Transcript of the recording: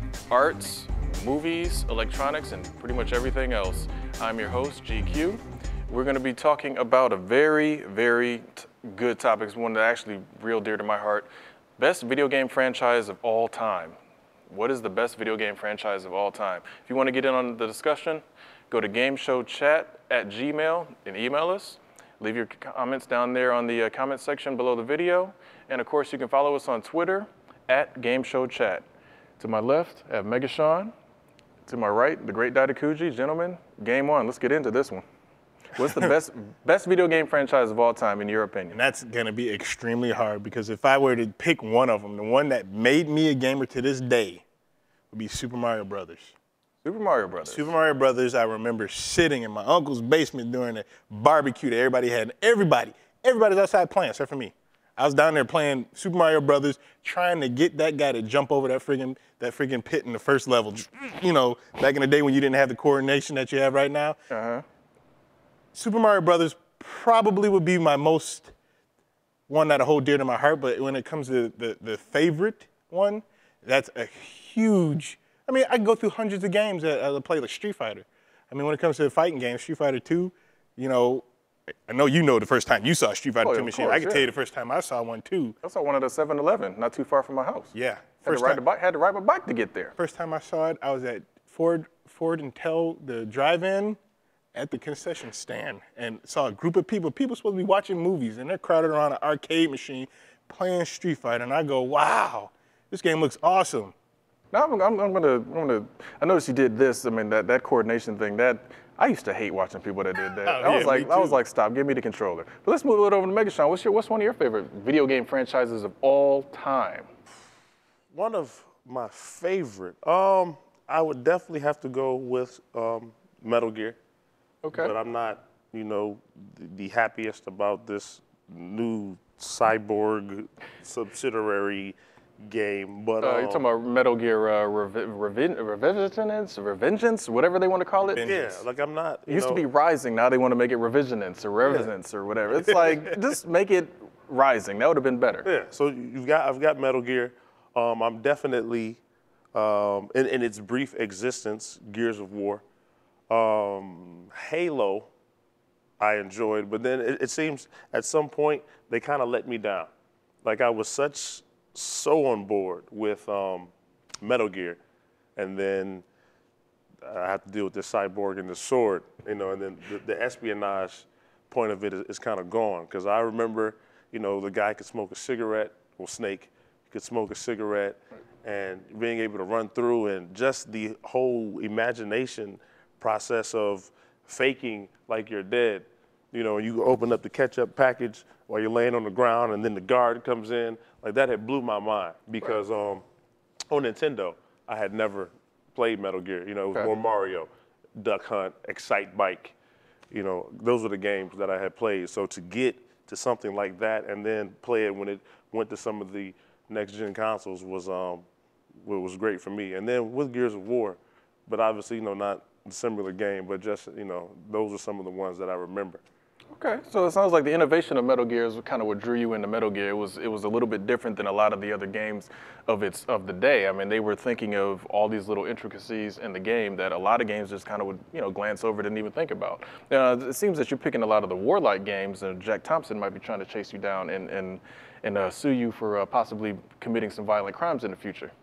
arts, movies, electronics, and pretty much everything else. I'm your host, GQ. We're going to be talking about a very, very good topic. It's one that actually real dear to my heart. Best video game franchise of all time. What is the best video game franchise of all time? If you want to get in on the discussion, go to gameshowchat at gmail and email us. Leave your comments down there on the uh, comment section below the video. And of course, you can follow us on Twitter at Game Show gameshowchat. To my left, I have Megashaun. To my right, the great Daitokuji. Gentlemen, game on. Let's get into this one. What's the best best video game franchise of all time in your opinion? And that's gonna be extremely hard because if I were to pick one of them, the one that made me a gamer to this day would be Super Mario Brothers. Super Mario Brothers. Super Mario Brothers, I remember sitting in my uncle's basement during a barbecue that everybody had. Everybody, everybody's outside playing except for me. I was down there playing Super Mario Brothers, trying to get that guy to jump over that friggin' that friggin' pit in the first level. You know, back in the day when you didn't have the coordination that you have right now. Uh-huh. Super Mario Brothers probably would be my most one that I hold dear to my heart. But when it comes to the, the favorite one, that's a huge. I mean, I can go through hundreds of games that I play like Street Fighter. I mean, when it comes to the fighting games, Street Fighter 2, you know, I know you know the first time you saw a Street Fighter Oh, 2 of machine. course, I can yeah. tell you the first time I saw one too. I saw one at a 7-Eleven, not too far from my house. Yeah. Had to, First ride time, the bike, had to ride my bike to get there. first time I saw it, I was at Ford Ford and Tell the drive-in at the concession stand and saw a group of people. People supposed to be watching movies and they're crowded around an arcade machine playing Street Fighter. And I go, wow, this game looks awesome. Now I'm, I'm, I'm gonna, I'm gonna. I noticed you did this. I mean, that, that coordination thing. That I used to hate watching people that did that. Oh, I was yeah, like, I was like, stop, give me the controller. But let's move it over to Megashaun. What's your, what's one of your favorite video game franchises of all time? One of my favorite, um, I would definitely have to go with um, Metal Gear. Okay. But I'm not, you know, the, the happiest about this new cyborg subsidiary game. But Uh, um, you're talking about Metal Gear uh, Revi- Revi- Revisionance, Revengeance, whatever they want to call it. It yeah, like I'm not. You used to be Rising. Now they want to make it Revisionance or Revisance or whatever. It's like just make it Rising. That would have been better. Yeah, so you've got I've got Metal Gear. Um, I'm definitely um, in, in its brief existence, Gears of War. Um, Halo, I enjoyed, but then it, it seems at some point they kind of let me down. Like I was such so on board with um, Metal Gear, and then I have to deal with this cyborg and the sword, you know, and then the, the espionage point of it is, is kind of gone. Because I remember, you know, the guy could smoke a cigarette, well, Snake could smoke a cigarette, and being able to run through, and just the whole imagination process of faking like you're dead. You know, you open up the ketchup package while you're laying on the ground, and then the guard comes in. Like that had blew my mind because um, on Nintendo, I had never played Metal Gear. You know, it was Okay. more Mario, Duck Hunt, Excitebike. You know, those were the games that I had played. So to get to something like that and then play it when it went to some of the next gen consoles was um, was great for me. And then with Gears of War, but obviously, you know, not a similar game, but just you know, those are some of the ones that I remember. Okay, so it sounds like the innovation of Metal Gear is kind of what drew you into Metal Gear. It was it was a little bit different than a lot of the other games of its of the day. I mean, they were thinking of all these little intricacies in the game that a lot of games just kind of would you know glance over, didn't even think about. Uh, it seems that you're picking a lot of the warlike games, and Jack Thompson might be trying to chase you down and and and uh, sue you for uh, possibly committing some violent crimes in the future.